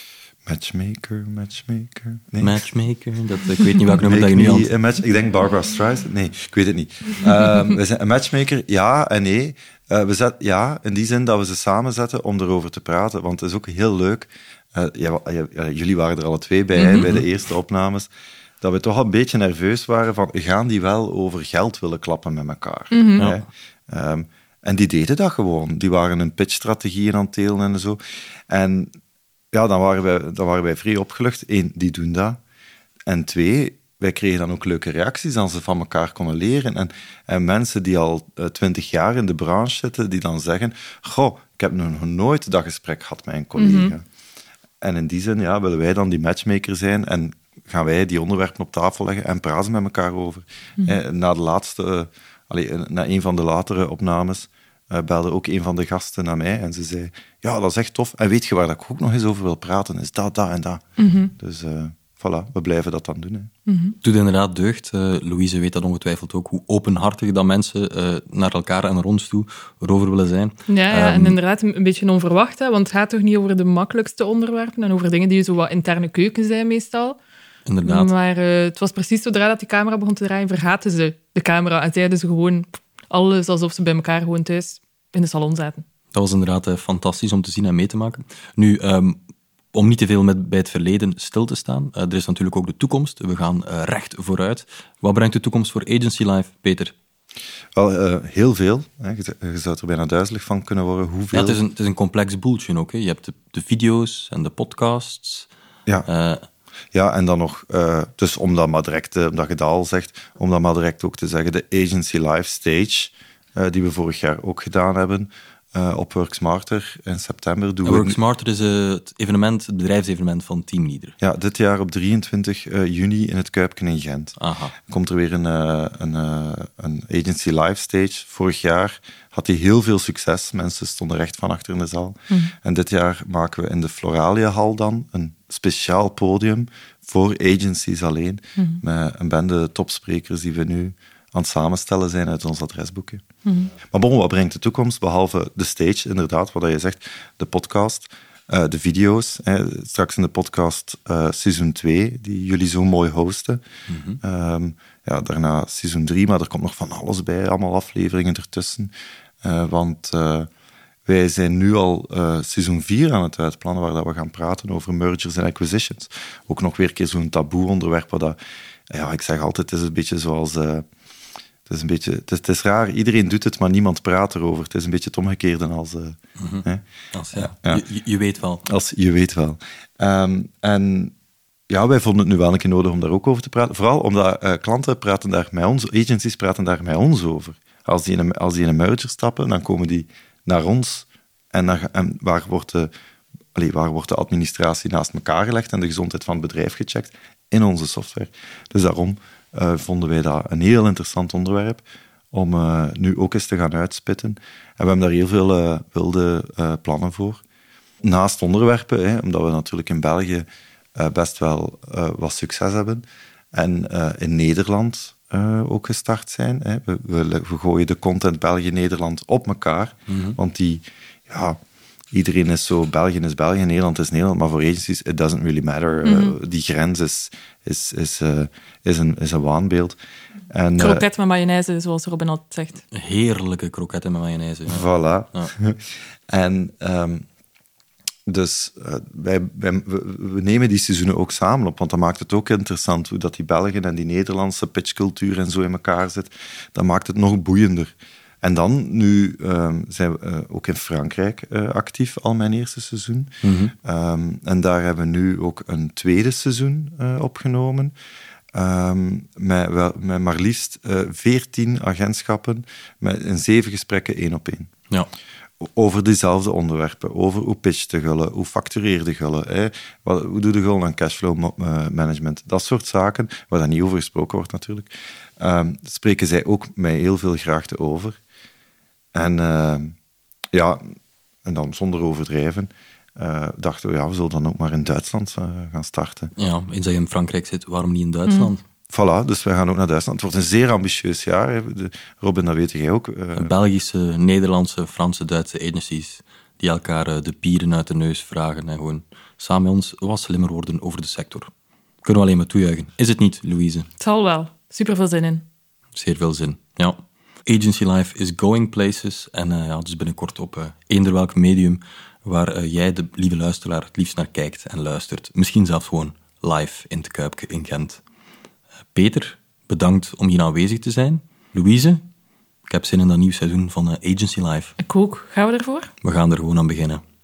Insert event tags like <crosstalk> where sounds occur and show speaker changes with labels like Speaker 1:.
Speaker 1: Matchmaker, matchmaker.
Speaker 2: Nee. Matchmaker, dat, ik weet niet welke <laughs> nummer dat je nu.
Speaker 1: Match, ik denk Barbara Streisand. Nee, ik weet het niet. um, <laughs> we zijn een matchmaker, ja en nee. Uh, we zet, ja, in die zin dat we ze samenzetten om erover te praten. Want het is ook heel leuk. Uh, ja, ja, jullie waren er alle twee bij, mm -hmm. bij de eerste opnames. Dat we toch al een beetje nerveus waren van, gaan die wel over geld willen klappen met elkaar?
Speaker 3: Mm -hmm.
Speaker 1: ja. um, en die deden dat gewoon. Die waren een pitchstrategieën aan het delen en zo. En ja, dan waren wij, dan waren wij vrij opgelucht. Eén, die doen dat. En twee, wij kregen dan ook leuke reacties als ze van elkaar konden leren. En, en mensen die al twintig uh, jaar in de branche zitten, die dan zeggen, goh, ik heb nog nooit dat gesprek gehad met een collega. Mm -hmm. En in die zin ja, willen wij dan die matchmaker zijn en gaan wij die onderwerpen op tafel leggen en praten met elkaar over. Mm -hmm. eh, na de laatste, uh, allee, na een van de latere opnames, uh, belde ook een van de gasten naar mij en ze zei, ja, dat is echt tof. En weet je waar dat ik ook nog eens over wil praten? Is dat, dat en dat.
Speaker 3: Mm -hmm.
Speaker 1: Dus uh, voilà, we blijven dat dan doen. Hè.
Speaker 3: Mm -hmm.
Speaker 2: Doet inderdaad deugd. Uh, Louise weet dat ongetwijfeld ook, hoe openhartig dat mensen naar elkaar en naar ons toe erover willen zijn.
Speaker 3: Ja, ja um, en inderdaad een, een beetje onverwacht, hè, want het gaat toch niet over de makkelijkste onderwerpen en over dingen die zo wat interne keuken zijn meestal.
Speaker 2: Inderdaad.
Speaker 3: Maar het was precies zodra dat die camera begon te draaien, vergaten ze de camera en zeiden ze gewoon alles alsof ze bij elkaar gewoon thuis in de salon zaten.
Speaker 2: Dat was inderdaad uh, fantastisch om te zien en mee te maken. Nu, um, om niet te veel met, bij het verleden stil te staan, uh, er is natuurlijk ook de toekomst. We gaan uh, recht vooruit. Wat brengt de toekomst voor Agency Live, Peter?
Speaker 1: Wel, heel veel. Hè. Je, je, zou er bijna duizelig van kunnen worden. Hoeveel...
Speaker 2: Ja, het, is een, het is een complex boeltje ook. Hè. Je hebt de, de, video's en de podcasts.
Speaker 1: Ja. Ja, en dan nog, uh, dus om dat maar direct, uh, omdat je dat al zegt, om dat maar direct ook te zeggen, de Agency Live Stage, uh, die we vorig jaar ook gedaan hebben, uh, op Work Smarter in september. Doen
Speaker 2: Work Smarter is uh, het evenement, het bedrijfsevenement van Teamleader.
Speaker 1: Ja, dit jaar op 23 uh, juni in het Kuipken in Gent.
Speaker 2: Aha.
Speaker 1: Komt er weer een, een, een Agency Live Stage. Vorig jaar had hij heel veel succes. Mensen stonden recht van achter in de zaal.
Speaker 3: Mm.
Speaker 1: En dit jaar maken we in de Floralia Hal dan een speciaal podium voor agencies alleen.
Speaker 3: Mm.
Speaker 1: Met een bende topsprekers die we nu aan het samenstellen zijn uit ons adresboeken.
Speaker 3: Mm.
Speaker 1: Maar bon, wat brengt de toekomst? Behalve de stage, inderdaad, wat je zegt, de podcast, uh, de video's. Hè, straks in de podcast uh, seizoen 2, die jullie zo mooi hosten.
Speaker 2: Mm -hmm.
Speaker 1: um, ja, daarna seizoen 3, maar er komt nog van alles bij, allemaal afleveringen ertussen. Uh, want wij zijn nu al seizoen 4 aan het uitplannen, waar dat we gaan praten over mergers en acquisitions. Ook nog weer een keer zo'n taboe onderwerp, waar dat, ja, ik zeg altijd, het is een beetje zoals... Het is, een beetje, het is, het, is, raar, iedereen doet het, maar niemand praat erover. Het is een beetje het omgekeerde als... Uh,
Speaker 2: mm -hmm.
Speaker 1: hè?
Speaker 2: als ja. Ja. Je, je, weet wel.
Speaker 1: Als je weet wel. Um, en ja, wij vonden het nu wel een keer nodig om daar ook over te praten. Vooral omdat uh, klanten praten daar met ons, agencies praten daar met ons over. Als die in een, als die in een merger stappen, dan komen die naar ons. En, en waar, wordt de, allee, waar wordt de administratie naast elkaar gelegd en de gezondheid van het bedrijf gecheckt? In onze software. Dus daarom... Uh, vonden wij dat een heel interessant onderwerp om uh, nu ook eens te gaan uitspitten. En we hebben daar heel veel uh, wilde plannen voor. Naast onderwerpen, hè, omdat we natuurlijk in België best wel wat succes hebben en in Nederland ook gestart zijn. Hè. We, we, we, gooien de content België-Nederland op elkaar,
Speaker 2: mm -hmm.
Speaker 1: want die... Ja, iedereen is zo, België is België, Nederland is Nederland, maar voor agencies, it doesn't really matter.
Speaker 3: Mm
Speaker 1: -hmm. uh, die grens is, is, is, uh, is, een, is een waanbeeld. En,
Speaker 3: Kroket met mayonaise, zoals Robin altijd zegt.
Speaker 2: Heerlijke kroketten met mayonaise. Ja.
Speaker 1: Voilà.
Speaker 2: Ja. <laughs>
Speaker 1: en um, dus uh, wij, wij, we, we, nemen die seizoenen ook samen op, want dat maakt het ook interessant hoe dat die Belgen en die Nederlandse pitchcultuur en zo in elkaar zit. Dat maakt het nog boeiender. En dan, nu um, zijn we uh, ook in Frankrijk uh, actief, al mijn eerste seizoen.
Speaker 2: Mm -hmm.
Speaker 1: um, en daar hebben we nu ook een tweede seizoen uh, opgenomen. Um, met, wel, met maar liefst veertien agentschappen, met in zeven gesprekken één op één.
Speaker 2: Ja.
Speaker 1: Over diezelfde onderwerpen. Over hoe pitch te gullen, hoe factureer de gullen, hè? Wat, hoe doe de gullen aan cashflow management. Dat soort zaken, waar daar niet over gesproken wordt natuurlijk. spreken zij ook mij heel veel graag over. En uh, ja, en dan zonder overdrijven, uh, dachten we, ja, we zullen dan ook maar in Duitsland uh, gaan starten.
Speaker 2: Ja, eens dat je in Frankrijk zit, waarom niet in Duitsland?
Speaker 1: Mm. Voilà, dus we gaan ook naar Duitsland. Het wordt een zeer ambitieus jaar. Robin, dat weet jij ook. Uh,
Speaker 2: Belgische, Nederlandse, Franse, Duitse agencies die elkaar de pieren uit de neus vragen en gewoon samen met ons wat slimmer worden over de sector. Kunnen we alleen maar toejuichen. Is het niet, Louise?
Speaker 3: Het zal wel. Super veel zin in.
Speaker 2: Zeer veel zin, ja. Agency Life is going places. En uh, ja, dus binnenkort op uh, eender welk medium waar uh, jij, de lieve luisteraar, het liefst naar kijkt en luistert. Misschien zelfs gewoon live in het Kuipke in Gent. Peter, bedankt om hier aanwezig te zijn. Louise, ik heb zin in dat nieuw seizoen van Agency Life.
Speaker 3: Ik ook. Gaan we ervoor?
Speaker 2: We gaan er gewoon aan beginnen.